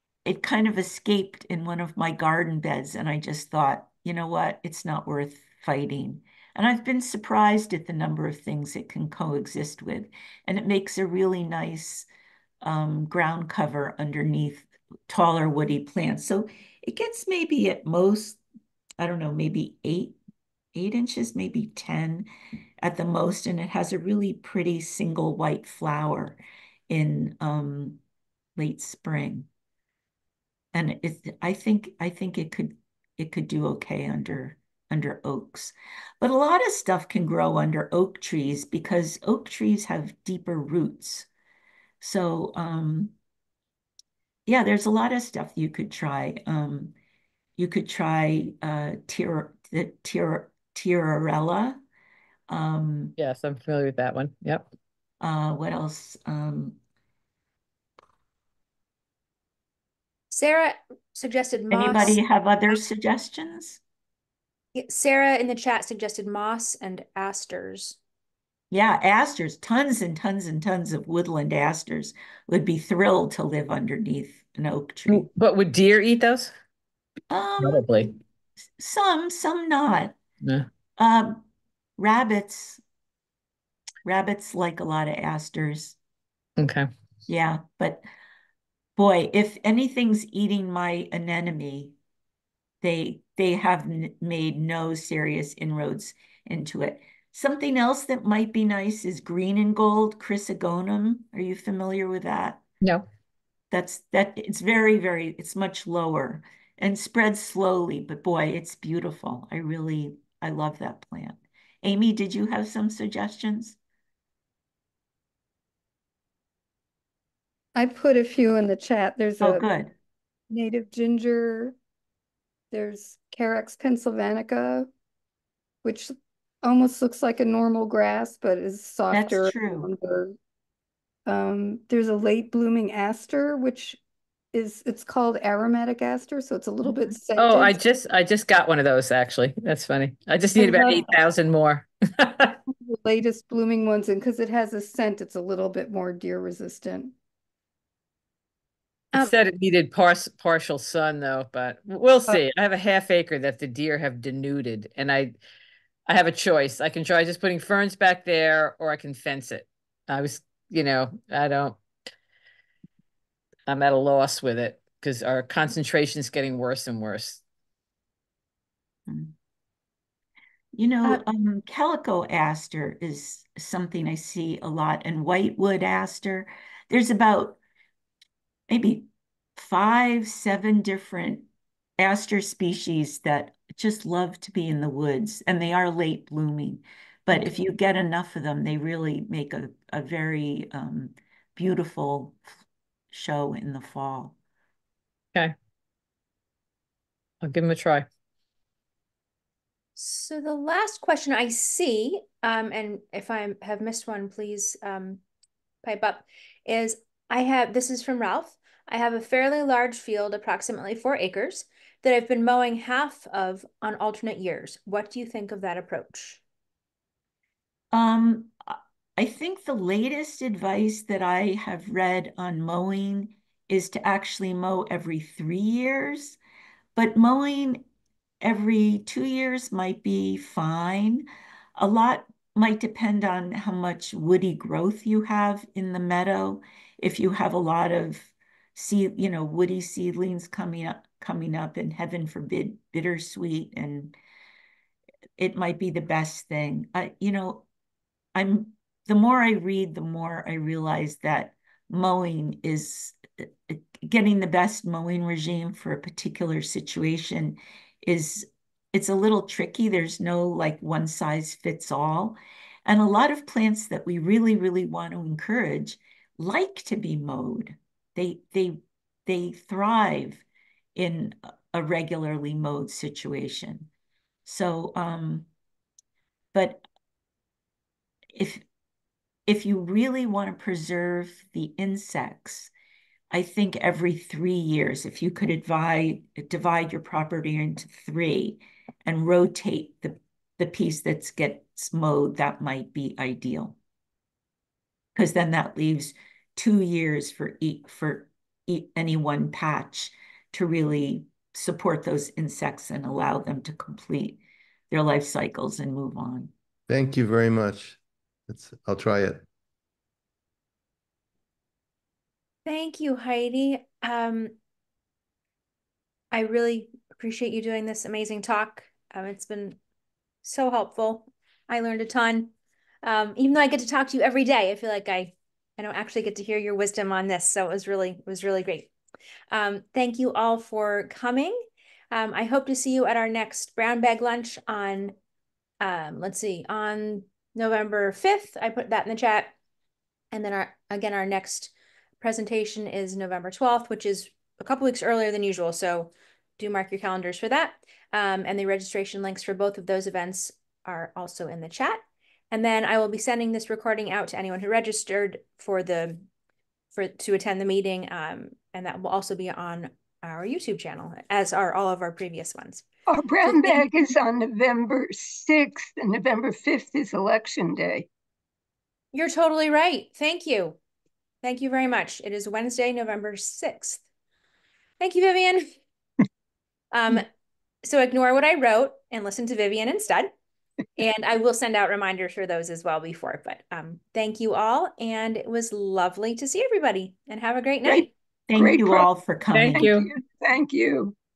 it kind of escaped in one of my garden beds, and I just thought, you know what? It's not worth fighting. And I've been surprised at the number of things it can coexist with. And it makes a really nice um, ground cover underneath taller woody plants. So it gets maybe at most, I don't know, maybe eight, eight inches, maybe 10 at the most. And it has a really pretty single white flower in um, late spring. And it, I think, I think it could, it could do okay under under oaks. But a lot of stuff can grow under oak trees because oak trees have deeper roots. So um, yeah, there's a lot of stuff you could try. Um, you could try uh, tir the tir tirarella. Um, Yes, I'm familiar with that one. Yep. uh, what else? Um, Sarah suggested moss. anybody have other suggestions? Sarah in the chat suggested moss and asters. Yeah, asters, tons and tons and tons of woodland asters would be thrilled to live underneath an oak tree. But would deer eat those? Um, Probably. some, some not. Yeah. Um, rabbits, rabbits like a lot of asters. Okay. Yeah, but boy, if anything's eating my anemone, they they have n- made no serious inroads into it. Something else that might be nice is green and gold chrysogonum. Are you familiar with that? No. That's that it's very, very, it's much lower and spreads slowly, but boy, it's beautiful. I really, I love that plant. Amy, did you have some suggestions? I put a few in the chat. There's Oh, a good. native ginger. There's Carex pennsylvanica, which almost looks like a normal grass, but is softer. and true. longer. Um, there's a late blooming aster, which is, it's called aromatic aster, so it's a little bit scented. Oh, I just I just got one of those actually. That's funny. I just need I about eight thousand more. The latest blooming ones, and because it has a scent, it's a little bit more deer resistant. It Um, said it needed pars- partial sun though, but we'll see. I have a half acre that the deer have denuded and I I have a choice. I can try just putting ferns back there or I can fence it. I was, you know, I don't I'm at a loss with it because our concentration is getting worse and worse. You know, Uh, um, calico aster is something I see a lot, and whitewood aster. There's about maybe five, seven different aster species that just love to be in the woods, and they are late blooming. But if you get enough of them, they really make a, a very um, beautiful show in the fall. Okay. I'll give them a try. So the last question I see, um, and if I have missed one, please um, pipe up, is I have, this is from Ralph. I have a fairly large field, approximately four acres, that I've been mowing half of on alternate years. What do you think of that approach? Um, I- I think the latest advice that I have read on mowing is to actually mow every three years. But mowing every two years might be fine. A lot might depend on how much woody growth you have in the meadow. If you have a lot of see, you know, woody seedlings coming up, coming up and heaven forbid bittersweet and it might be the best thing. I, you know, I'm, the more I read, the more I realize that mowing is uh, uh, getting the best mowing regime for a particular situation is it's a little tricky. There's no like one size fits all. And a lot of plants that we really, really want to encourage like to be mowed. They they they thrive in a regularly mowed situation. So um but if if you really want to preserve the insects, I think every three years, if you could divide divide your property into three and rotate the the piece that gets mowed, that might be ideal. Because then that leaves two years for each for any one patch to really support those insects and allow them to complete their life cycles and move on. Thank you very much. It's, I'll try it. Thank you, Heidi. Um, I really appreciate you doing this amazing talk. Um, it's been so helpful. I learned a ton. Um, even though I get to talk to you every day, I feel like I I don't actually get to hear your wisdom on this. So it was really it was really great. Um, thank you all for coming. Um, I hope to see you at our next brown bag lunch on um, let's see, on November 5th. I put that in the chat. And then our again, our next presentation is November 12th, which is a couple weeks earlier than usual. So do mark your calendars for that. Um, and the registration links for both of those events are also in the chat. And then I will be sending this recording out to anyone who registered for the for to attend the meeting. Um, and that will also be on our YouTube channel, as are all of our previous ones. Our brown bag is on November 6th, and November 5th is election day. You're totally right. Thank you. Thank you very much. It is Wednesday, November 6th. Thank you, Vivian. um, so ignore what I wrote and listen to Vivian instead. And I will send out reminders for those as well before. But um, thank you all. And it was lovely to see everybody and have a great night. Great. Thank great you all for coming. Thank you. Thank you.